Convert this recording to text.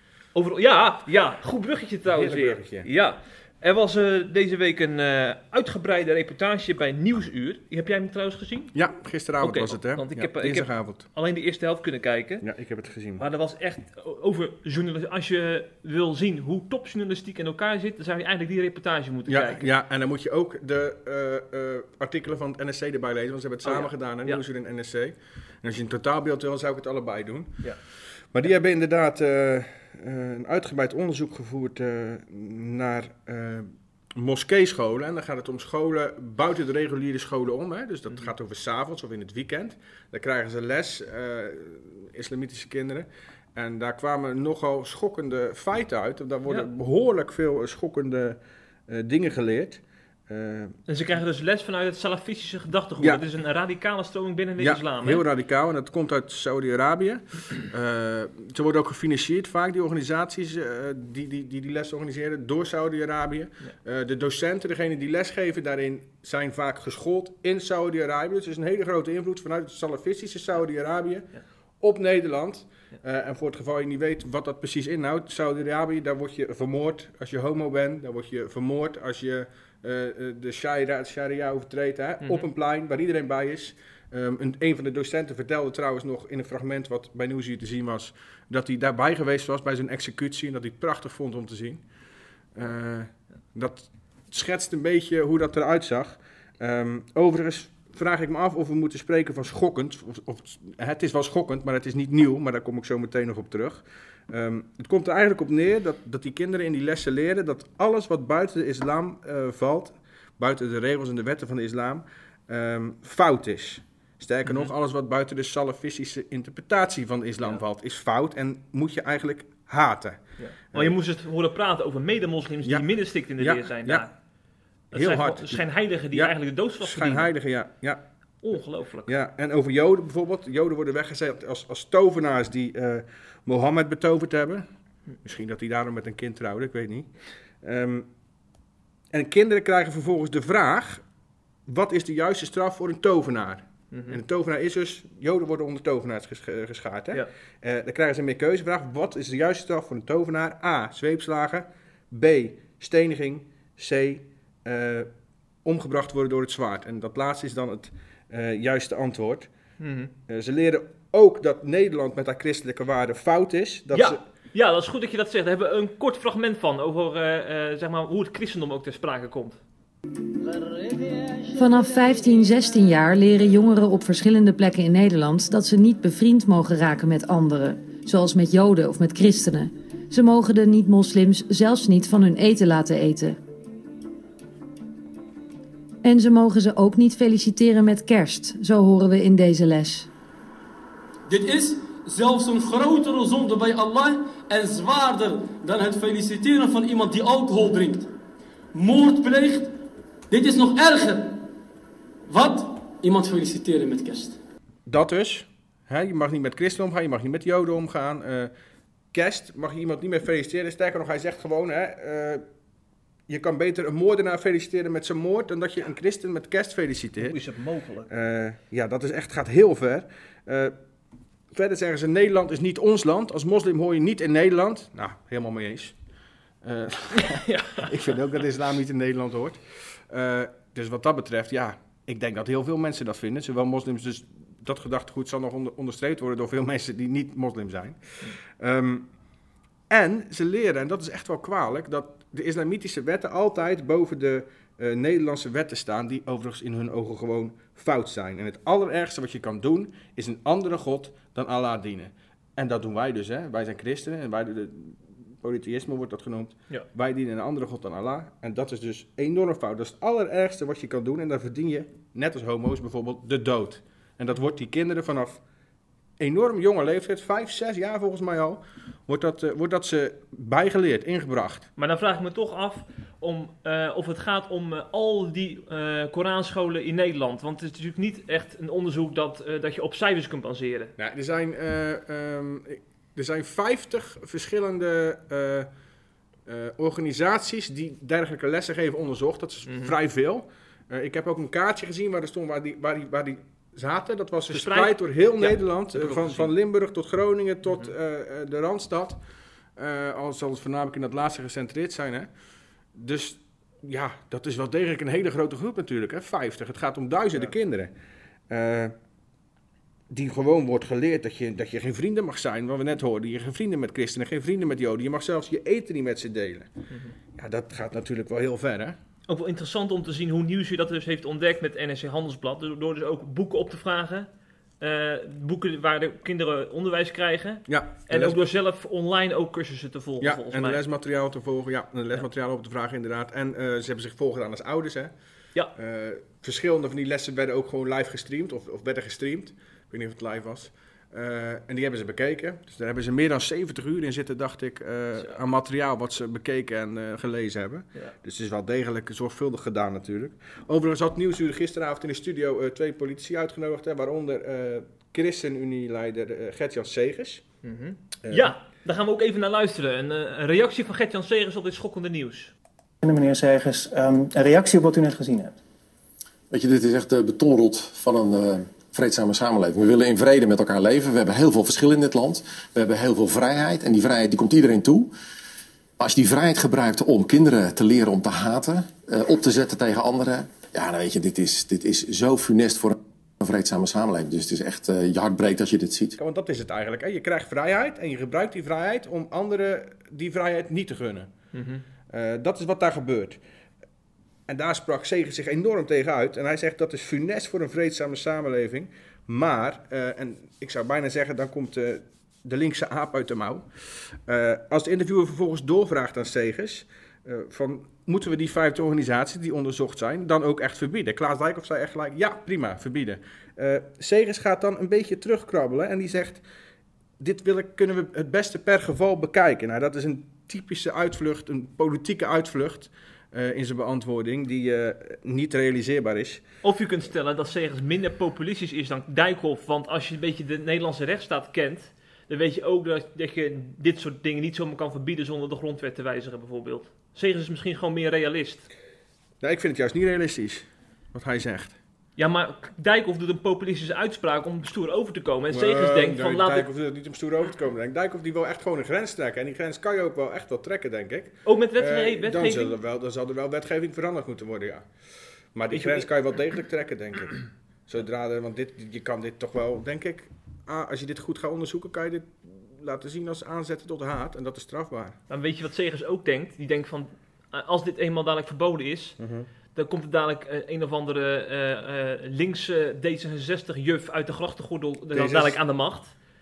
Over, ja, ja, goed bruggetje trouwens weer. Ja, er was eh, deze week een eh, uitgebreide reportage bij Nieuwsuur. Heb jij hem trouwens gezien? Ja, gisteravond was het hè. want ik Ja, heb, eh, ik heb- dinsdagavond. Alleen de eerste helft kunnen kijken. Ja, ik heb het gezien. Maar dat was echt over journalistiek. Als je wil zien hoe topjournalistiek in elkaar zit, dan zou je eigenlijk die reportage moeten Ja, kijken. ja, en dan moet je ook de artikelen van het NSC erbij lezen, want ze hebben het Oh, samen ja. gedaan. Nieuwsuur en NSC. En als je een totaalbeeld wil, zou ik het allebei doen. Ja. Maar die hebben inderdaad een uitgebreid onderzoek gevoerd eh, naar eh, moskeescholen. En dan gaat het om scholen buiten de reguliere scholen om. Hè? Dus dat gaat over s'avonds of in het weekend. Daar krijgen ze les, eh, islamitische kinderen. En daar kwamen nogal schokkende feiten uit. Daar worden Ja. behoorlijk veel eh, schokkende eh, dingen geleerd. Eh, En ze krijgen dus les vanuit het salafistische gedachtegoed. Ja. Dat is een radicale stroming binnen de ja, islam. hè? heel radicaal. En dat komt uit Saudi-Arabië. Eh, ze worden ook gefinancierd vaak, die organisaties eh, die, die, die die les organiseren, door Saudi-Arabië. De docenten, degene die lesgeven daarin, zijn vaak geschoold in Saudi-Arabië. Dus er is een hele grote invloed vanuit het salafistische Saudi-Arabië op Nederland. En voor het geval je niet weet wat dat precies inhoudt, Saudi-Arabië, daar word je vermoord als je homo bent. Daar word je vermoord als je de sharia, sharia overtreedt, hè, Mhm. op een plein waar iedereen bij is. Ehm, een, een van de docenten vertelde trouwens nog in een fragment wat bij Nieuwsuur te zien was, dat hij daarbij geweest was bij zijn executie en dat hij het prachtig vond om te zien. Eh, dat schetst een beetje hoe dat eruit zag. Ehm, overigens vraag ik me af of we moeten spreken van schokkend. Of, of, het is wel schokkend, maar het is niet nieuw, maar daar kom ik zo meteen nog op terug. Ehm, het komt er eigenlijk op neer dat, dat die kinderen in die lessen leren dat alles wat buiten de islam eh, valt, buiten de regels en de wetten van de islam, ehm, fout is. Sterker nog, alles wat buiten de salafistische interpretatie van de islam Ja. valt, is fout en moet je eigenlijk haten. Maar je moest het horen praten over medemoslims Ja. die stikt in de Ja, leer zijn. ja. daar. Heel zijn hard. schijnheiligen die Ja. eigenlijk de doodstraf verdienen. Schijnheilige, ja. ja. Ongelooflijk. Ja, en over Joden bijvoorbeeld. Joden worden weggezet als, als tovenaars die eh, Mohammed betoverd hebben. Misschien dat hij daarom met een kind trouwde, ik weet niet. Ehm, en kinderen krijgen vervolgens de vraag: wat is de juiste straf voor een tovenaar? Mhm. En een tovenaar is dus, Joden worden onder tovenaars ges- eh, geschaard. Hè? Ja. Eh, dan krijgen ze een meer keuzevraag. Wat is de juiste straf voor een tovenaar? A. Zweepslagen. B. Steniging. C. omgebracht worden door het zwaard. En dat laatste is dan het eh, juiste antwoord. Mhm. Eh, ze leren ook dat Nederland met haar christelijke waarden fout is. Dat ja. ze, ja, dat is goed dat je dat zegt. Daar hebben we een kort fragment van over eh, eh, zeg maar, hoe het christendom ook ter sprake komt. Vanaf 15, 16 jaar leren jongeren op verschillende plekken in Nederland dat ze niet bevriend mogen raken met anderen, zoals met Joden of met christenen. Ze mogen de niet-moslims zelfs niet van hun eten laten eten. En ze mogen ze ook niet feliciteren met kerst, zo horen we in deze les. Dit is zelfs een grotere zonde bij Allah en zwaarder dan het feliciteren van iemand die alcohol drinkt. Moord pleegt, dit is nog erger. Wat? Iemand feliciteren met kerst. dat dus. Hè, je mag niet met christenen omgaan, je mag niet met joden omgaan. Eh, kerst mag je iemand niet meer feliciteren. Sterker nog, hij zegt gewoon... Hè, eh, je kan beter een moordenaar feliciteren met zijn moord... dan dat je een christen met kerst feliciteert. is het mogelijk? Eh, ja, dat is echt, gaat heel ver. Eh, verder zeggen ze, Nederland is niet ons land. Als moslim hoor je niet in Nederland. Nou, helemaal mee eens. Eh, Ik vind ook dat de islam niet in Nederland hoort. Dus wat dat betreft, ja, ik denk dat heel veel mensen dat vinden. Zowel moslims, dus dat gedachtegoed zal nog onder, onderstreept worden door veel mensen die niet moslim zijn. Ehm, en ze leren, en dat is echt wel kwalijk, dat de islamitische wetten altijd boven de eh, Nederlandse wetten staan, die overigens in hun ogen gewoon fout zijn. En het allerergste wat je kan doen, is een andere god dan Allah dienen. En dat doen wij dus, hè. Wij zijn christenen en wij doen de polytheïsme wordt dat genoemd. Ja. Wij dienen een andere god dan Allah. En dat is dus enorm fout. Dat is het allerergste wat je kan doen. En dan verdien je, net als homo's bijvoorbeeld, de dood. En dat wordt die kinderen vanaf enorm jonge leeftijd, vijf, zes jaar volgens mij al, wordt dat, eh, wordt dat ze bijgeleerd, ingebracht. Maar dan vraag ik me toch af om, eh, of het gaat om eh, al die Koranscholen in Nederland. Want het is natuurlijk niet echt een onderzoek dat, dat je op cijfers kunt baseren. Nou, er, zijn, ehm, er zijn 50 verschillende organisaties die dergelijke lessen geven onderzocht. Dat is Mhm. vrij veel. Ik heb ook een kaartje gezien waar er stond waar die, waar die, waar die zaten. Dat was Verspreid? door heel Nederland. eh, van, van Limburg tot Groningen tot Mhm. eh, eh, de Randstad. Al zal het voornamelijk in dat laatste gecentreerd zijn. Hè? Dus ja, dat is wel degelijk een hele grote groep natuurlijk. Hè? 50. Het gaat om duizenden Ja. kinderen. Die gewoon wordt geleerd dat je, dat je geen vrienden mag zijn. Wat we net hoorden. Je geen vrienden met christenen, geen vrienden met joden. Je mag zelfs je eten niet met ze delen. Mhm. Ja, dat gaat natuurlijk wel heel ver, hè? Ook wel interessant om te zien hoe Nieuwsuur dat dus heeft ontdekt met NRC Handelsblad. Door, door dus ook boeken op te vragen. eh, boeken waar de kinderen onderwijs krijgen. Ja, En les- ook door zelf online ook cursussen te volgen, ja, volgens en mij. lesmateriaal te volgen. Ja, en lesmateriaal op te vragen inderdaad. En eh, ze hebben zich voorgedaan als ouders, hè. Ja. Eh, verschillende van die lessen werden ook gewoon live gestreamd, of, of werden gestreamd. Ik weet niet of het live was. Eh, en die hebben ze bekeken. Dus daar hebben ze meer dan 70 uur in zitten, dacht ik, eh, aan materiaal wat ze bekeken en eh, gelezen hebben. Ja. Dus het is wel degelijk zorgvuldig gedaan natuurlijk. Overigens had Nieuwsuur gisteravond in de studio eh, twee politici uitgenodigd, hè, waaronder eh ChristenUnie-leider eh, Gert-Jan Segers. Mhm. Ja, daar gaan we ook even naar luisteren. Een, eh, een reactie van Gert-Jan Segers op dit schokkende nieuws. Meneer Segers, ehm, een reactie op wat u net gezien hebt. Weet je, dit is echt de betonrot van een eh, vreedzame samenleving. We willen in vrede met elkaar leven. We hebben heel veel verschillen in dit land. We hebben heel veel vrijheid. En die vrijheid die komt iedereen toe. Als je die vrijheid gebruikt om kinderen te leren om te haten, eh, op te zetten tegen anderen. Ja, dan weet je, dit is, dit is zo funest voor een vreedzame samenleving. Dus het is echt, eh, je hart breekt als je dit ziet. Want dat is het eigenlijk. Hè? Je krijgt vrijheid en je gebruikt die vrijheid om anderen die vrijheid niet te gunnen. Eh, dat is wat daar gebeurt. En daar sprak Segers zich enorm tegen uit. En hij zegt dat is funest voor een vreedzame samenleving. Maar, eh, en ik zou bijna zeggen, dan komt eh, de linkse aap uit de mouw. Eh, als de interviewer vervolgens doorvraagt aan Segers... van, moeten we die 50 organisaties die onderzocht zijn dan ook echt verbieden? Klaas Dijkhoff zei echt gelijk, ja, prima, verbieden. Segers gaat dan een beetje terugkrabbelen en die zegt... dit willen, kunnen we het beste per geval bekijken. Nou, dat is een typische uitvlucht, een politieke uitvlucht... eh, in zijn beantwoording, die eh, niet realiseerbaar is. Of je kunt stellen dat Segers minder populistisch is dan Dijkhoff. Want als je een beetje de Nederlandse rechtsstaat kent, dan weet je ook dat, dat je dit soort dingen niet zomaar kan verbieden zonder de grondwet te wijzigen, bijvoorbeeld. Segers is misschien gewoon meer realist. Nou, ik vind het juist niet realistisch, wat hij zegt. Ja, maar Dijkhoff doet een populistische uitspraak om stoer over te komen. En Segers Eh, denkt van nee, laat. Dijkhoff doet het niet om stoer over te komen. denk. Dijkhoff die wil echt gewoon een grens trekken. En die grens kan je ook wel echt wel trekken, denk ik. Ook met wetge- Eh, dan, wetgeving? zal er wel, dan zal er wel wetgeving veranderd moeten worden, ja. Maar die grens kan je wel degelijk trekken, denk ik. Zodra er, want dit, je kan dit toch wel, denk ik, ah, als je dit goed gaat onderzoeken, kan je dit laten zien als aanzetten tot haat. En dat is strafbaar. Dan weet je wat Segers ook denkt. Die denkt van, als dit eenmaal dadelijk verboden is, Mhm. Dan komt er dadelijk eh, een of andere eh, eh, linkse D66-juf uit de grachtengordel dan D66 dadelijk aan de macht.